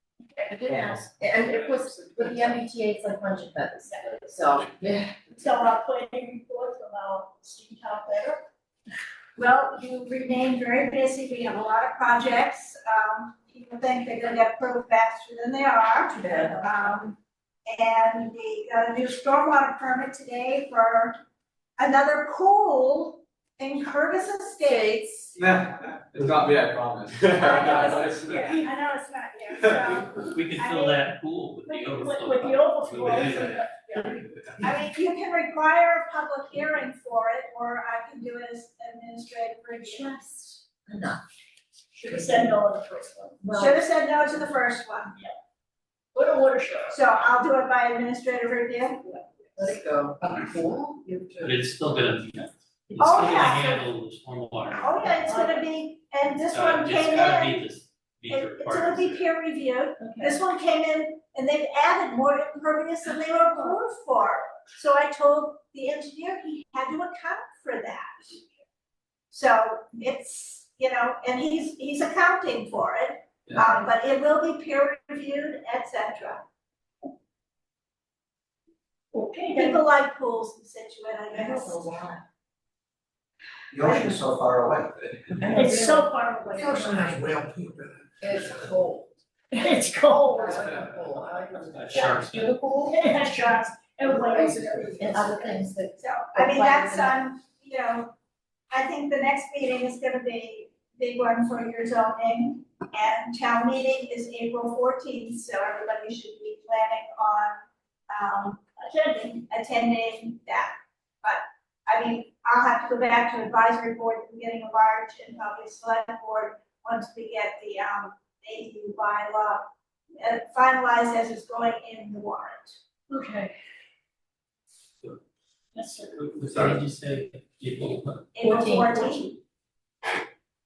I did ask. And of course, with the MBTA, it's like bunch of feathers, so. Yeah. so our planning report from our Steve Town better. Well, you remain very busy, we have a lot of projects, um, people think they're gonna get approved faster than they are. Too bad. Um, and we got a new stormwater permit today for another pool in Curtis Estates. It's not me, I promise. Yeah, I know it's not yet, so, We could I mean- fill that pool with the With, overflow. with the overflow, Yeah. so that- yeah. I mean, you can require a public hearing for it, or I can do it as administrative review. Just enough. should have said no on the first one. Should Well, have said no to the first one, What a watershed. so I'll do it by administrative review. let it go. A pool? But it's still gonna, be- it's still Oh, gonna yeah, so- handle the stormwater. Oh, yeah, it's gonna be, and this Uh, one came It's gotta in, be this, be it- your it's gonna be peer reviewed, Okay. this one came in, and they've added more impervious than they were approved for. So I told the engineer he had to account for that. So it's, you know, and he's, he's accounting for it, um, but it will be peer reviewed, et cetera. Okay, then, People like pools in Situate, I I don't guess. know why. The ocean's so far away. it's so far away. whale poop It's cold. It's cold. I like the pool. I like the- Uh, Sharks. Yeah, the pool. It has sharks, everybody else. And other things that So, I mean, that's, um, you know, I think the next meeting is gonna be big one for your zoning. And town meeting is April fourteenth, so everybody should be planning on, um, Attending. attending that. But, I mean, I'll have to go back to advisory board at the beginning of March and probably select board once we get the, um, AU bylaw uh, finalized as it's going in the warrant. Okay. Yes, sir. Was that what you say, people, uh, April 14th. fourteenth.